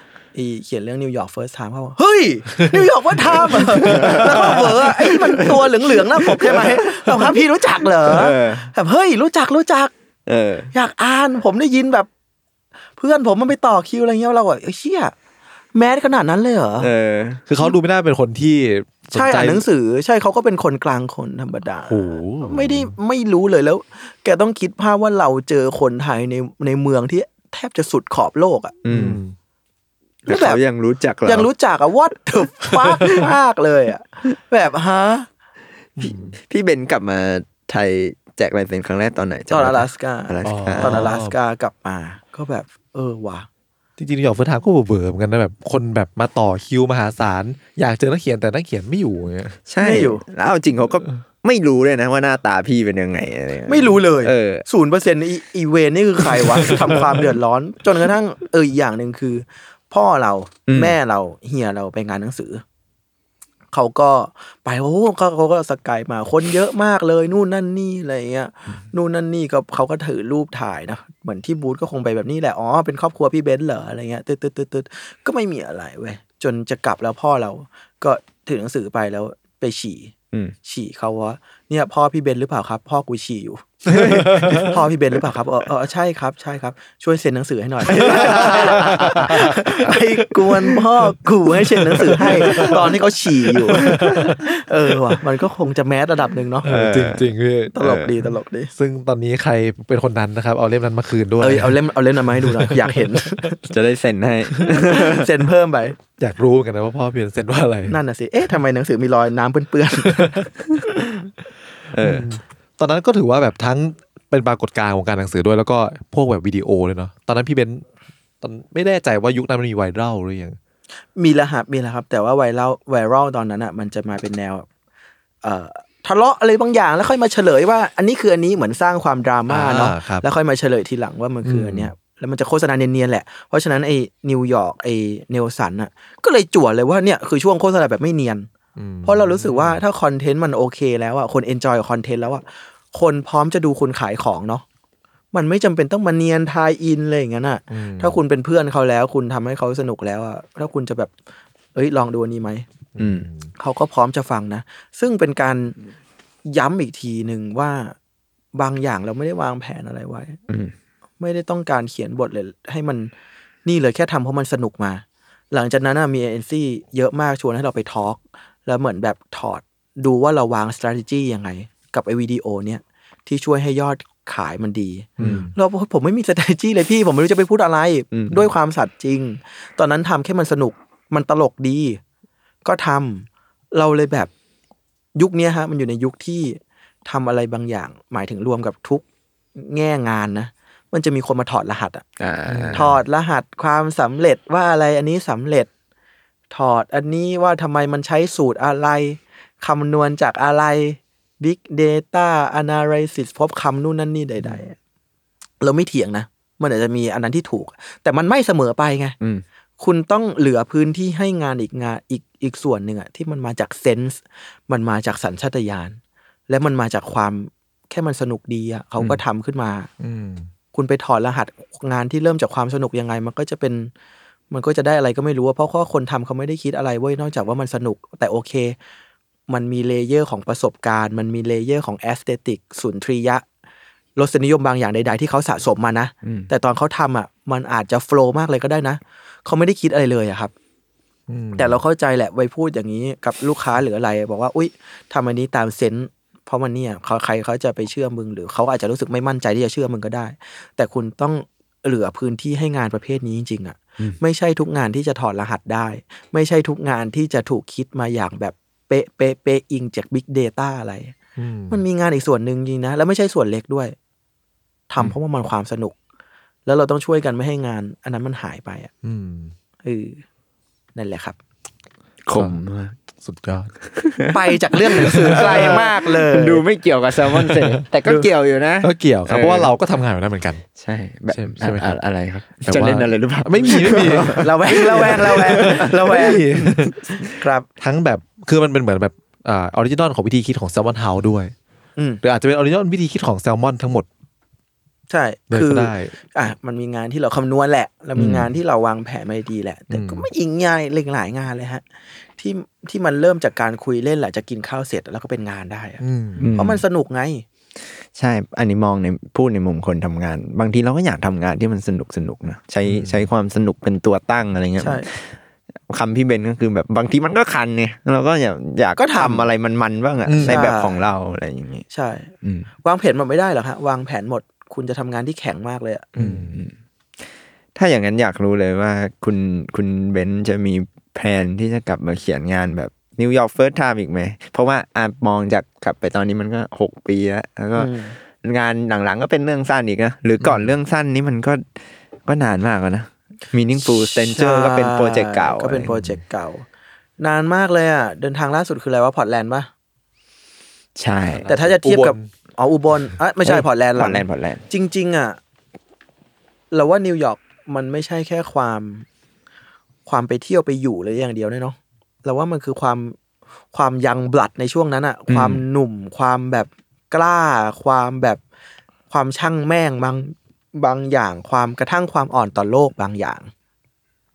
อีเขียนเรื่องนิวยอร์กเฟิร์สไทม์เขาบอกเฮ้ย นิวยอร์กเฟิร์สไทม์แล้วก็เผลอไอ้มันตัวเหลืองๆหนะผม ใช่ไหมเราครับพี่รู้จักเหรอ เออ แบบเฮ้ยรู้จักรู้จัก เออ อยากอ่านผมได้ยินแบบ เพื่อนผมมันไปต่อคิวอะไรเงี้ยเราแบบเอ้ยเชี่ยแมสขนาดนั้นเลยเหรอ เออ คือเขาดูไม่ได้เป็นคนที่สน ใช่ ใจ อ่านหนังสือใช่เขาก็เป็นคนกลางคนธรรมดา โอ้โห ไม่ได้ไม่รู้เลยแล้ว แกต้องคิดภาพว่าเราเจอคนไทยในในเมืองที่แทบจะสุดขอบโลกอะ อืม แล้ แต่ วแบบ เขายังรู้จักเราย ยังรู้จักอะวัดถึก ฟากมากเลยอะแบบฮะ พี่เบนกลับมาไทยแจกลายเซ็นครั้งแรกตอนไหน ต จำ อนอ ได้ ลาสกา อลาส อ๋ กา ตอนอลาสกากลับมา ก็แบบ เออว่ะ จริงๆนิวยอร์กเฟิร์สไทม์ก็เบื่อๆเหมือนกันนะแบบคนแบบมาต่อคิวมหาศาล อยากเจอนักเขียนแต่นักเขียนไม่อยู่อย่างเงี้ย ใช่ ไม่อยู่ แล้วเอาจริงเขาก็ไม่รู้เลยนะว่าหน้าตาพี่เป็นยังไงอะไรเงี้ย ไม่รู้เลย เออ ศูนย์เปอร์เซ็นต์อีเวนนี่คือใคร วะ ทำความเดือดร้อน จนกระทั่งเอออีกอย่างหนึ่งคือ พ่อเราแม่เราเฮียเราไปงานหนังสือ เขาก็ไปโอ้โหเขาเขาก็สกายมาคนเยอะมากเลย นู่นนั่นนี่อะไรอย่างเงี้ยนู่นนั่นนี่ก็เขาก็ถือรูปถ่ายนะเหมือนที่บูธก็คงไปแบบนี้แหละอ๋อเป็นครอบครัวพี่เบนซ์เหรออะไรเงี้ยตึ๊ดตึ๊ดตึ๊ดตึ๊ดก็ไม่มีอะไรเว้ยจนจะกลับแล้วพ่อเรา ก็ถือหนังสือไปแล้วไปฉี่ อืม ฉี่เขาว่าเนี่ยพ่อพี่เบนหรือเปล่าครับ พ่อกูฉี่อยู่ พ่อพี่เบนหรือเปล่าครับเออเออใช่ครับใช่ครับ ช่วยเซ็นหนังสือให้ห น่อย ไปกวนพ่อกูให้เซ็นหนังสือให้ ตอนที่เขาฉี่อยู่ เออว่ะมันก็คงจะแมสระดับหนึ่งเนาะ เออจริงๆพี่ ตลกดีตลกดี ซึ่งตอนนี้ใครเป็นคนนั้นนะครับ เอาเล่มนั้นมาคืนด้วย เอยเอาเล่มเอาเล่มนั้นมาให้ดูหน่อยอยากเห็ น จะได้เซ็นให้ เซ็นเพิ่มไป อยากรู้เหมือนกันนะว่าพ่อเพียนเซ็นว่าอะไร นั่นน่ะสิเอ๊ะทำไมหนังสือมีรอยน้ำเปื้อน เออ ตอนนั้นก็ถือว่าแบบทั้งเป็นปรากฏการณ์ของการหนังสือด้วยแล้วก็พวกแบบวิดีโอเลยเนาะตอนนั้นพี่เบนซ์ตอนไม่แน่ใจว่ายุคนั้นมันมีไวรัลหรือยัง ๆมีแล้วครับมีแล้วครับ แต่ว่าไวรัลไวรัลตอนนั้นอ่ะ มันจะมาเป็นแนว เอ่อทะเลาะอะไรบางอย่างแล้วค่อยมาเฉลยว่า อันนี้คืออันนี้เหมือนสร้างความดราม่าเนาะ อ่าครับ แล้วค่อยมาเฉลยทีหลังว่ามันคืออันเนี้ยแล้วมันจะโฆษณาเนียนๆแหละ เพราะฉะนั้นไอ้นิวยอร์กไอ้เนลสันอ่ะก็เลยจั่วเลยว่าเนี่ยคือช่วงโฆษณาแบบไม่เนียน อืม เพราะเรารู้สึกว่าถ้าคอนเทนต์มันโอเคแล้วอ่ะคนเอนจอยกับคอนเทนต์แล้วอ่ะ คนพร้อมจะดูคุณขายของเนาะมันไม่จำเป็นต้องมาเนียนทายอินอะไรอย่างนั้นอ่ะ ถ้าคุณเป็นเพื่อนเขาแล้ว คุณทำให้เขาสนุกแล้วอ่ะถ้าคุณจะแบบ เอ้ยลองดูอันนี้ไหม อืม เขาก็พร้อมจะฟังนะ ซึ่งเป็นการย้ำอีกทีหนึ่งว่าบางอย่างเราไม่ได้วางแผนอะไรไว้ อืม ไม่ได้ต้องการเขียนบทเลย ให้มันนี่เลยแค่ทำเพราะมันสนุกมา หลังจากนั้นน่ะมีเอเจนซี่เยอะมากชวนให้เราไปทอล์กแล้วเหมือนแบบถอดดูว่าเราวาง s t r a t e g y ยังไง กับไอวิดีโอเนี่ยที่ช่วยให้ยอดขายมันดี เราบอกว่าผมไม่มี s t r a t e g y เลยพี่ ผมไม่รู้จะไปพูดอะไร ด้วยความสัตย์จริง ตอนนั้นทำแค่มันสนุกมันตลกดี ก็ทำเราเลยแบบยุคเนี้ยฮะ มันอยู่ในยุคที่ทำอะไรบางอย่าง หมายถึงรวมกับทุกแง่งานนะ มันจะมีคนมาถอดรหัสอะ อ่า ถอดรหัสความสำเร็จว่าอะไรอันนี้สำเร็จ ถอดอันนี้ว่าทำไมมันใช้สูตรอะไรคำนวณจากอะไร Big Data Analysis พบคำนู่นนั่นนี่ใด ๆ เราไม่เถียงนะ มันอาจจะมีอันนั้นที่ถูก แต่มันไม่เสมอไปไง อืม คุณต้องเหลือพื้นที่ให้งานอีกงานอีกอีกส่วนหนึ่งอะที่มันมาจากเซนส์มันมาจากสัญชาตญาณและมันมาจากความแค่มันสนุกดีอะเขาก็ทำขึ้นมา อืม คุณไปถอดรหัสงานที่เริ่มจากความสนุกยังไง มันก็จะเป็น มันก็จะได้อะไรก็ไม่รู้อะเพราะว่าคนทำเขาไม่ได้คิดอะไรเว้ยนอกจากว่ามันสนุก แต่โอเค มันมีเลเยอร์ของประสบการณ์ มันมีเลเยอร์ของแอสเตติกสุนทรียะรสนิยมบางอย่างใดๆที่เขาสะสมมานะ แต่ตอนเขาทำอ่ะมันอาจจะโฟล์มากเลยก็ได้นะ เขาไม่ได้คิดอะไรเลยอะครับ แต่เราเข้าใจแหละไปพูดอย่างนี้กับลูกค้าหรืออะไร บอกว่า อุ๊ยทำอันนี้ตามเซนส์เพราะมันเนี่ยเขาใครเขาจะไปเชื่อมึง หรือเขาอาจจะรู้สึกไม่มั่นใจที่จะเชื่อมึงก็ได้ แต่คุณต้องเหลือพื้นที่ให้งานประเภทนี้จริงๆอะ่ะ ไม่ใช่ทุกงานที่จะถอดรหัสได้ ไม่ใช่ทุกงานที่จะถูกคิดมาอย่างแบบเป๊ะเป๊ะเป๊ะอิงจาก Big Data อะไร มันมีงานอีกส่วนหนึ่งจริงนะ แล้วไม่ใช่ส่วนเล็กด้วยทำเพราะว่ามันความสนุก แล้วเราต้องช่วยกันไม่ให้งาน อันนั้นมันหายไปอ่ะ อืม เออนั่นแหละครับ ขมมาก สุดยอด ไปจากเรื่องหนังสือไกลมากเลย ดูไม่เกี่ยวกับแซลมอนเซแต่ก็เกี่ยวอยู่นะ ก็เกี่ยวครับ เออ เพราะว่าเราก็ทำงานแบบนั้นเหมือนกัน ใช่แบบ ใช่ใช่ไหมครับ อะอะไรครับ แต่ว่า จะเล่นอะไรหรือเปล่า ไม่มีไม่มี เราแวงเราแวงเราแวงเราแวงครับ ทั้งแบบคือมันเป็นเหมือนแบบออริจินอลของวิธีคิดของแซลมอนเฮาด้วย อืม หรืออาจจะเป็นออริจินอลวิธีคิดของแซลมอนทั้งหมด ใช่ เลย คือ ก็ได้ อ่ะมันมีงานที่เราคำนวณแหละ เรามีงานที่เราวางแผนมาดีแหละ แต่ก็ไม่อิงง่ายเล็งหลายงานเลยฮะ ที่ที่มันเริ่มจากการคุยเล่นแหละจะกินข้าวเสร็จแล้วก็เป็นงานได้อะ อืม เพราะมันสนุกไง ใช่ อันนี้มองในพูดในมุมคนทำงาน บางทีเราก็อยากทำงานที่มันสนุกสนุกนะใช้ใช้ความสนุกเป็นตัวตั้งอะไรเงี้ย ใช่ คำพี่เบนก็คือแบบบางทีมันก็คันเนี่ยเราก็อยากอยาก ก็ทำ ำอะไรมันมันๆบ้างอะ อืม ในแบบของเราอะไรอย่างงี้ ใช่ อืม วางแผนหมดไม่ได้หรอกฮะ วางแผนหมด คุณจะทำงานที่แข็งมากเลยอะ ถ้าอย่างนั้นอยากรู้เลยว่าคุณคุณเบนจะมีแผนที่จะกลับมาเขียนงานแบบนิวยอร์กเฟิร์สไทม์อีกไหม เพราะว่าอะมองจากกลับไปตอนนี้มันก็หกปีแล้วแล้วก็งานหลังๆก็เป็นเรื่องสั้นอีกนะ หรือก่อนเรื่องสั้นนี้มันก็ก็นานมากแล้วนะมีนิ่งฟูสเตนเจอร์ก็เป็นโปรเจกต์เก่า ก็เป็นโปรเจกต์เก่า นานมากเลยอ่ะ เดินทางล่าสุดคืออะไรวะพอร์ตแลนด์ปะ ใช่ แต่ถ้าจะเทียบกับอ๋ออุบลอ่ะไม่ใช่พอร์ตแลนด์หร พ ก อร์ตแลนด์พอร์ตแลนด์ จริง ๆ อ่ะ เราว่านิวยอร์กมันไม่ใช่แค่ความ ความไปเที่ยวไปอยู่เลยอย่างเดียวเนี่ยเนาะเราว่ามันคือความความยังบลัดในช่วงนั้นอ่ะ ความหนุ่ม ความแบบกล้า ความแบบความช่างแม่งบางบางอย่าง ความกระทั่งความอ่อนต่อโลกบางอย่าง